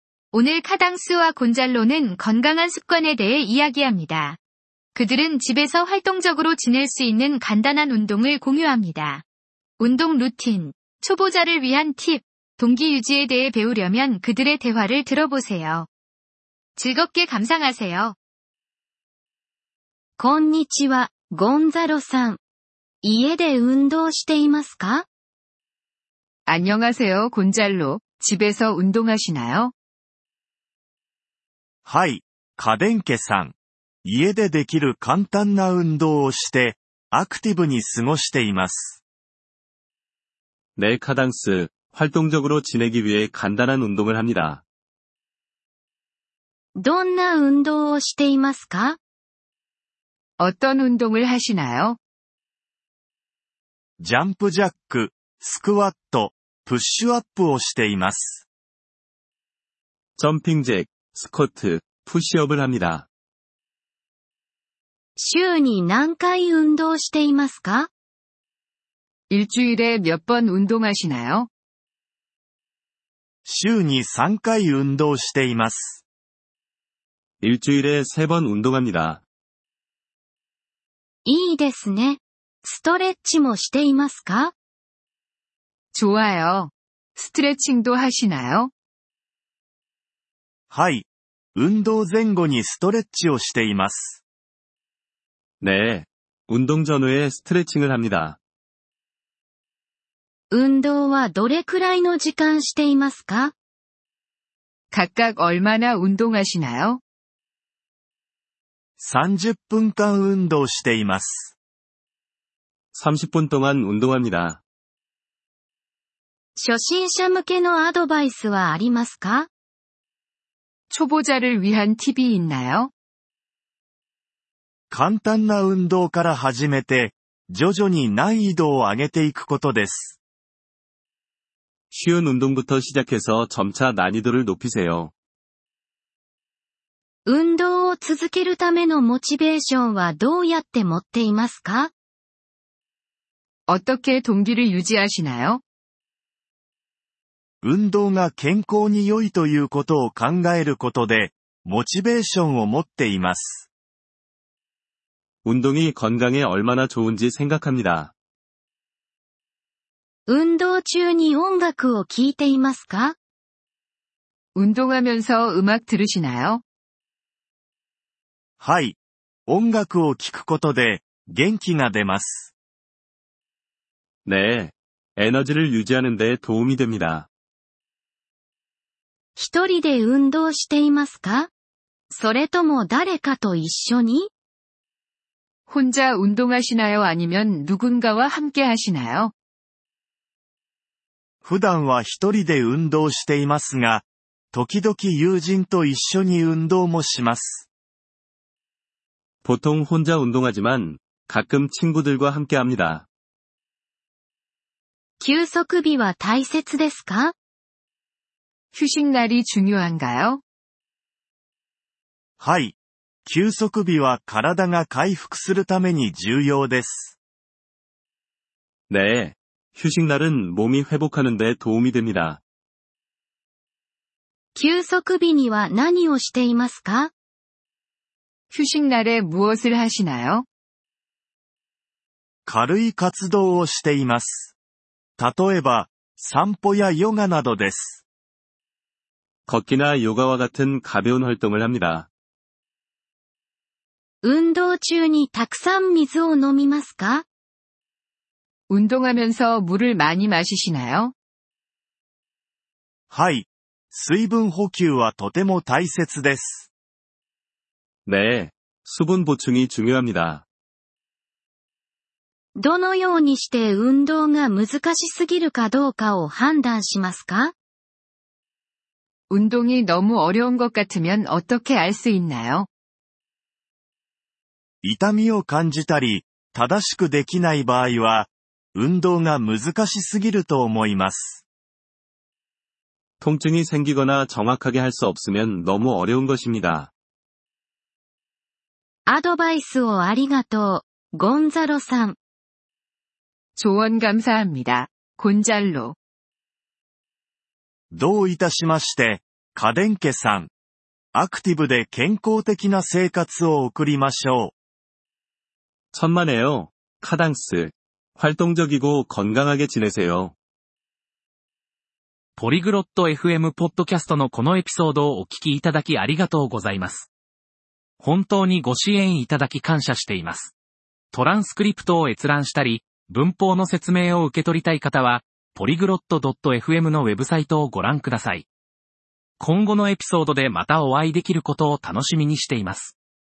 오늘 카당스와 곤잘로는 건강한 습관에 대해 이야기합니다. 그들은 집에서 활동적으로 지낼 수 있는 간단한 운동을 공유합니다. 운동 루틴, 초보자를 위한 팁, 동기 유지에 대해 배우려면 그들의 대화를 들어보세요. 즐겁게 감상하세요. こんにちは、ゴンザロさん。家で運動していますか 안녕하세요, 곤잘로. 집에서 운동하시나요? はい、家電家さん。家でできる簡単な運動をして、アクティブに過ごしています。 네, 카당스. 활동적으로 지내기 위해 간단한 운동을 합니다. どんな運動をしていますか 어떤 운동을 하시나요? ジャンプジャック、スクワット、プッシュアップをしています。 점핑잭, 스쿼트, 푸시업을 합니다. 週に何回運動していますか 일주일에 몇 번 운동하시나요? 週に3回運動しています。 일주일에 3번 운동합니다. いいですね。ストレッチもしていますか 좋아요. 스트레칭도 하시나요? はい。運動前後にストレッチをしています。 네. 운동 전후에 스트레칭을 합니다. 運動はどれくらいの時間していますか 각각 얼마나 운동하시나요? 30分間運動しています。 30분 동안 운동합니다. 初心者向けのアドバイスはありますか 초보자를 위한 팁이 있나요? 簡単な運動から始めて、徐々に難易度を上げていくことです。 쉬운 운동부터 시작해서 점차 난이도를 높이세요. 運動を続けるためのモチベーションはどうやって持っていますか 어떻게 동기를 유지하시나요? 運動が健康に良いということを考えることで、モチベーションを持っています。 운동이 건강에 얼마나 좋은지 생각합니다. 運動中に音楽を聴いていますか 운동하면서 음악 들으시나요? はい。音楽を聴くことで、元気が出ます。 네. 에너지를 유지하는 데 도움이 됩니다. 一人で運動していますかそれとも誰かと一緒に 혼자 운동하시나요? 아니면 누군가와 함께 하시나요? 普段は一人で運動していますが、時々友人と一緒に運動もします。 보통 혼자 운동하지만 가끔 친구들과 함께 합니다. 休息日は大切ですか 휴식날이 중요한가요? はい。休息日は体が回復するために重要です。 네. 휴식날은 몸이 회복하는 데 도움이 됩니다. 休息日には何をしていますか 휴식날에 무엇을 하시나요? 軽い活動をしています。例えば、散歩やヨガなどです。 걷기나 요가와 같은 가벼운 활동을 합니다. 運動中にたくさん水を飲みますか 운동하면서 물을 많이 마시시나요? はい。水分補給はとても大切です。 네. 수분 보충이 중요합니다. どのようにして運動が難しすぎるかどうかを判断しますか 운동이 너무 어려운 것 같으면 어떻게 알 수 있나요? 痛みを感じたり、正しくできない場合は、運動が難しすぎると思います。 통증이 생기거나 정확하게 할 수 없으면 너무 어려운 것입니다. アドバイスをありがとう、ゴンザロさん。 조언 감사합니다. 곤잘로. どういたしまして、家電家さん。アクティブで健康的な生活を送りましょ 천만에요. 카당스. 활동적이고 건강하게 지내세요. ポリグロット FM ポッドキャストのこのエピソードをお聞きいただきありがとうございます。本当にご支援いただき感謝しています。トランスクリプトを閲覧したり、文法の説明を受け取りたい方は、ポリグロット .fm のウェブサイトをご覧ください。今後のエピソードでまたお会いできることを楽しみにしています。